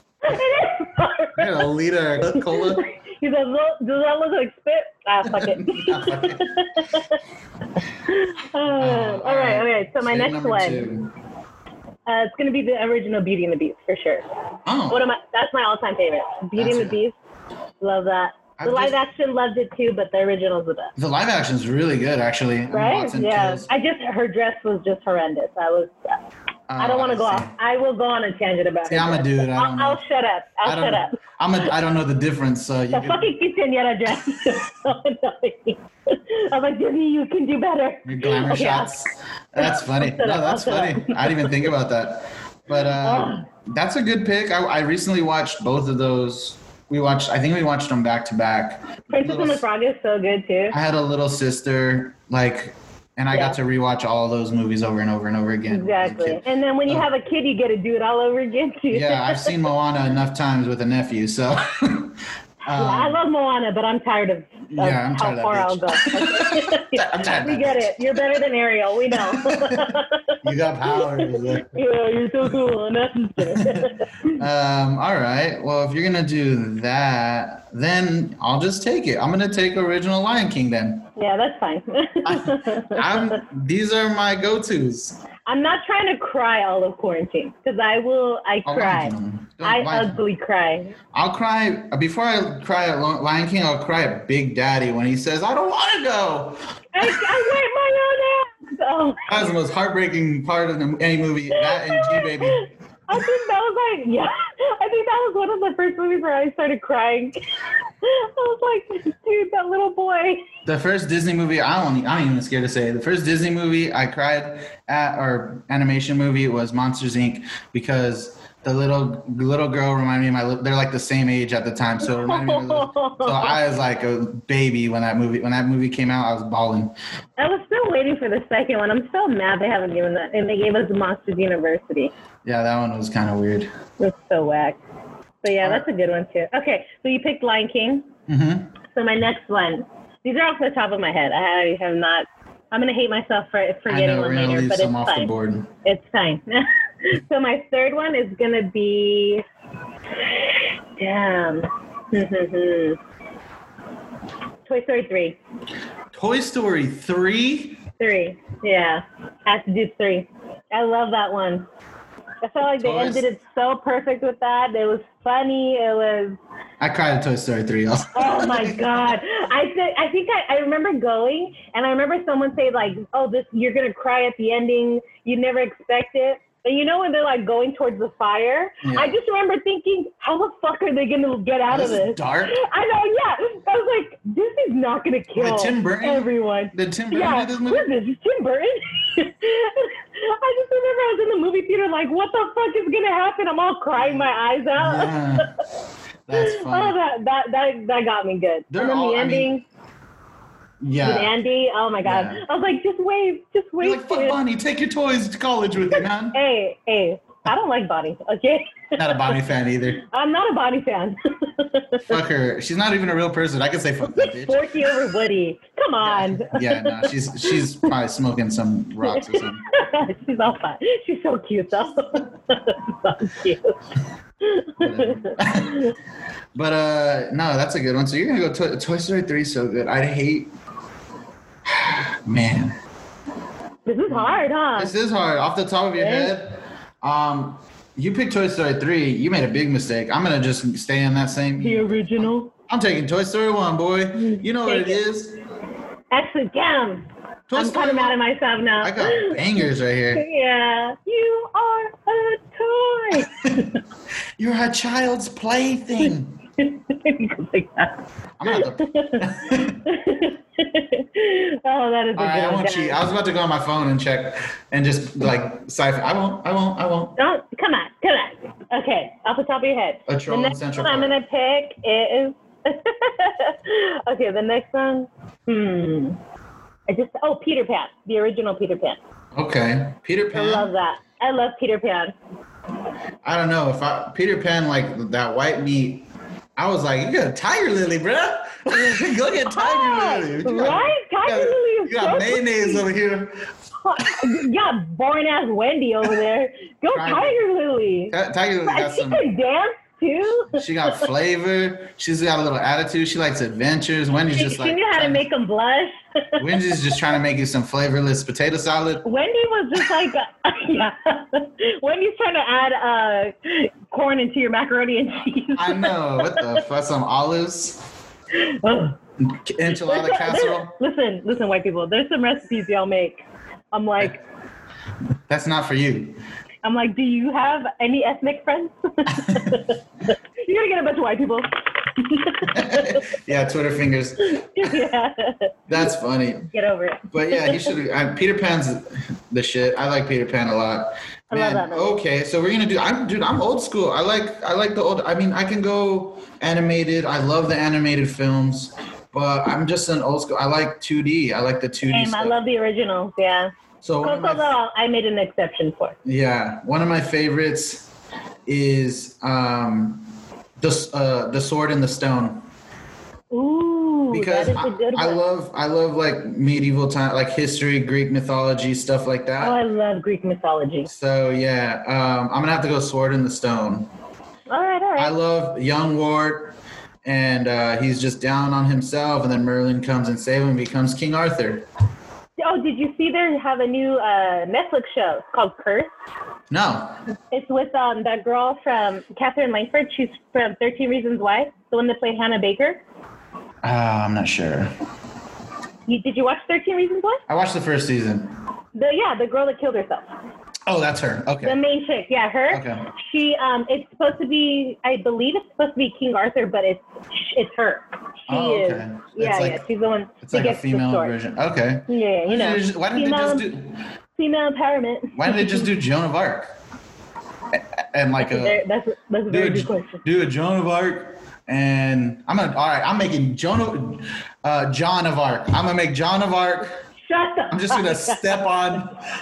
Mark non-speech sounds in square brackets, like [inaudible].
It is Farva. Yeah, Alita [laughs] or Cola. [laughs] He's like, "Look, does that look like spit? Ah, fuck it. [laughs] [laughs] Uh, all right, all right. So my Say next number one. two. Uh, it's gonna be the original Beauty and the Beast for sure. Oh, One of my that's my all time favorite. Beauty and the That's Beast. Love that. The I've live just- action loved it too, but the original's the best. the live action is really good, actually. Emma Right? Watson yeah. kills. I just her dress was just horrendous. I was I Uh, don't want to go see. off. I will go on a tangent about See, it. I'm a dude. I I'll, don't know. I'll shut up. I'll I don't shut know. up. I'm a. I don't know the difference. [laughs] So you The could- fucking quinceanera dress. [laughs] Oh, I'm like Disney, you can do better. your glamour [laughs] Okay, I'll- shots. That's funny. Oh, I'll shut No, up, Oh. that's I'll shut funny. I didn't even think about that. But uh, that's a good pick. I, I recently watched both of those. We watched. I think we watched them back to back. Princess and the Frog is so good too. I had a little sister, like, and I Yeah. got to rewatch all those movies over and over and over again. when I was a Exactly. kid. And then when you have a kid, you get to do it all over again too. Yeah, I've seen Moana enough times with a nephew, so. [laughs] um, Yeah, [laughs] I love Moana, but I'm tired of, of Yeah, I'm how tired of far that I'll go. [laughs] I'm tired of that we get bitch. it. You're better than Ariel. [laughs] We know. [laughs] you got powers. uh, yeah, you're so cool. [laughs] and [laughs] that's- Um, all right. Well, if you're gonna do that, then I'll just take it. I'm gonna take original Lion King then. yeah, that's fine. I'm, these are my go-tos. [laughs] I'm not trying to cry all of quarantine because I will. I Oh, Lion cry. King. Don't- I Lion- ugly cry. I'll cry before I cry at Lo- Lion King. I'll cry at Big Daddy when he says, "I don't want to go." I, I wipe my own [laughs] ass. Oh, That was the most heartbreaking part of the, any movie. That and G Baby. I think that was like, yeah, I think that was one of the first movies where I started crying. I was like, dude, that little boy. The first Disney movie, I don't, I'm even scared to say. The first Disney movie I cried at, or animation movie, was Monsters Inc. because the little little girl reminded me of my. li- They're like the same age at the time, so it reminded me. Of my [laughs] little- so I was like a baby when that movie when that movie came out. I was bawling. I was still waiting for the second one. I'm so mad they haven't given that. And they gave us Monsters University. Yeah, that one was kind of weird. That's so whack. But yeah, that's a good one too. Okay, so you picked Lion King. hmm So my next one. These are off the top of my head. I have not. I'm gonna hate myself for for I getting know one we're gonna later, leave but it's some off the fine. board. It's fine. [laughs] so my third one is gonna be. Damn. [laughs] Toy Story three. Toy Story three. Three. Yeah. Has to do three. I love that one. I felt like they Toys. ended it so perfect with that. It was funny. It was. I cried at Toy Story 3 also. [laughs] Oh my god! I said I think I, I remember going, and I remember someone say like, "Oh, this you're gonna cry at the ending. You never expect it." And you know when they're like going towards the fire, Yeah. I just remember thinking, "How the fuck are they gonna get out This of is this?" dark. [laughs] I know, yeah. I was like, "This is not gonna kill Tim Burton? everyone." Did Tim Burton Yeah, do this what movie? is this? Is Tim Burton? [laughs] I just remember I was in the movie theater like, what the fuck is gonna happen? I'm all crying my eyes out. Yeah. [laughs] That's [laughs] Oh, funny. that, that that that got me good. They're and then all- the I mean, ending with Yeah. Andy. Oh my god! Yeah. I was like, just wave, just wave. You're like, fuck dude." Bonnie, take your toys to college with you, man. hey, hey, I don't like Bonnie. Okay, [laughs] Not a Bonnie fan either. I'm not a Bonnie fan. [laughs] Fuck her. She's not even a real person. I can say fuck that [laughs] bitch. Forky over Woody. Come on. [laughs] Yeah, no, she's she's probably smoking some rocks or something. [laughs] She's all fun. She's so cute though. [laughs] so cute. Whatever. [laughs] but uh no, that's a good one. So you're gonna go to- Toy Story three is so good. I hate. [sighs] Man, This is hard, huh? this is hard. Off the top of your Yeah. head, um, you picked Toy Story three. You made a big mistake. I'm gonna just stay on that the same. original. I'm taking Toy Story one, boy. You know what it Take it. is. Actually, damn. Toy I'm kind Story of mad 1, at myself now. I got [laughs] bangers right here. yeah. You are a toy. [laughs] [laughs] You're a child's plaything. You can take that. [laughs] I'm gonna have to oh, that is a All right, good I one. won't cheat. I was about to go on my phone and check and just like cipher. I won't. I won't. I won't. Oh, come on, come on. Okay, off the top of your head. A troll the in next Central one I'm gonna pick is [laughs] okay. The next one, hmm. I just oh Peter Pan, the original Peter Pan. Okay, Peter I love Pan. that. I love Peter Pan. I don't know if I Peter Pan like that white meat. I was like, you got a tiger lily, bruh. [laughs] go get Oh, tiger lily. You got- right, Tiger you got- Lily is You got so mayonnaise over here. sweet. You got boring ass Wendy over there. Go Right. Tiger Lily. Ti- Tiger lily And got She some. can dance too. She got flavor. She's got a little attitude. She likes adventures. Wendy's She, just she like knew how to make them blush. [laughs] [laughs] Wendy's just trying to make you some flavorless potato salad. Wendy was just like, [laughs] yeah. Wendy's trying to add uh, corn into your macaroni and cheese. I know. What the fuck? Some olives. Ugh. There's enchilada a- there's- casserole. Listen, listen, white people. There's some recipes y'all make. I'm like, That's not for you. I'm like, do you have any ethnic friends? [laughs] You're gonna get a bunch of white people. [laughs] yeah, Twitter fingers. yeah, That's funny. get over it. But yeah, he should. I, Peter Pan's the shit. I like Peter Pan a lot. I love Man, that movie. okay, so we're gonna do. I'm dude. I'm old school. I like. I like the old. I mean, I can go animated. I love the animated films, but I'm just an old school. I like 2D. I like the 2D Same. I stuff. love the originals. Yeah, so one Coco of my- Little, I made an exception for. Yeah, one of my favorites is um, the uh, the Sword and the Stone. Ooh, because that is I, a good I one. love I love like medieval time like history, Greek mythology, stuff like oh, that. I love Greek mythology. so yeah, um, I'm gonna have to go Sword in the Stone. All right, all I right. love young Ward, and uh, he's just down on himself, and then Merlin comes and saves him, and becomes King Arthur. oh, did you see they have a new uh, Netflix show It's called Curse? No, It's with um, that girl from Catherine Langford. She's from Thirteen Reasons Why, the one that played Hannah Baker. uh, I'm not sure. You, did you watch Thirteen Reasons Why? I watched the first season. The yeah, the girl that killed herself. Oh, that's her. The Okay. main chick, yeah, her. Okay. She um, it's supposed to be, I believe it's supposed to be King Arthur, but it's it's her. She Oh, is. okay. Yeah, It's like- yeah, she's the one It's who like a gets female the sword. version. Okay. Yeah, you know, Why didn't they female, just do? female empowerment. Why didn't they [laughs] just do Joan of Arc? A- And like That's a a very, that's a, that's do a very a, good question. do a Joan of Arc, and I'm gonna. All right, I'm making Joan, of, uh, John of Arc. I'm gonna make John of Arc. Shut up. I'm just gonna step on.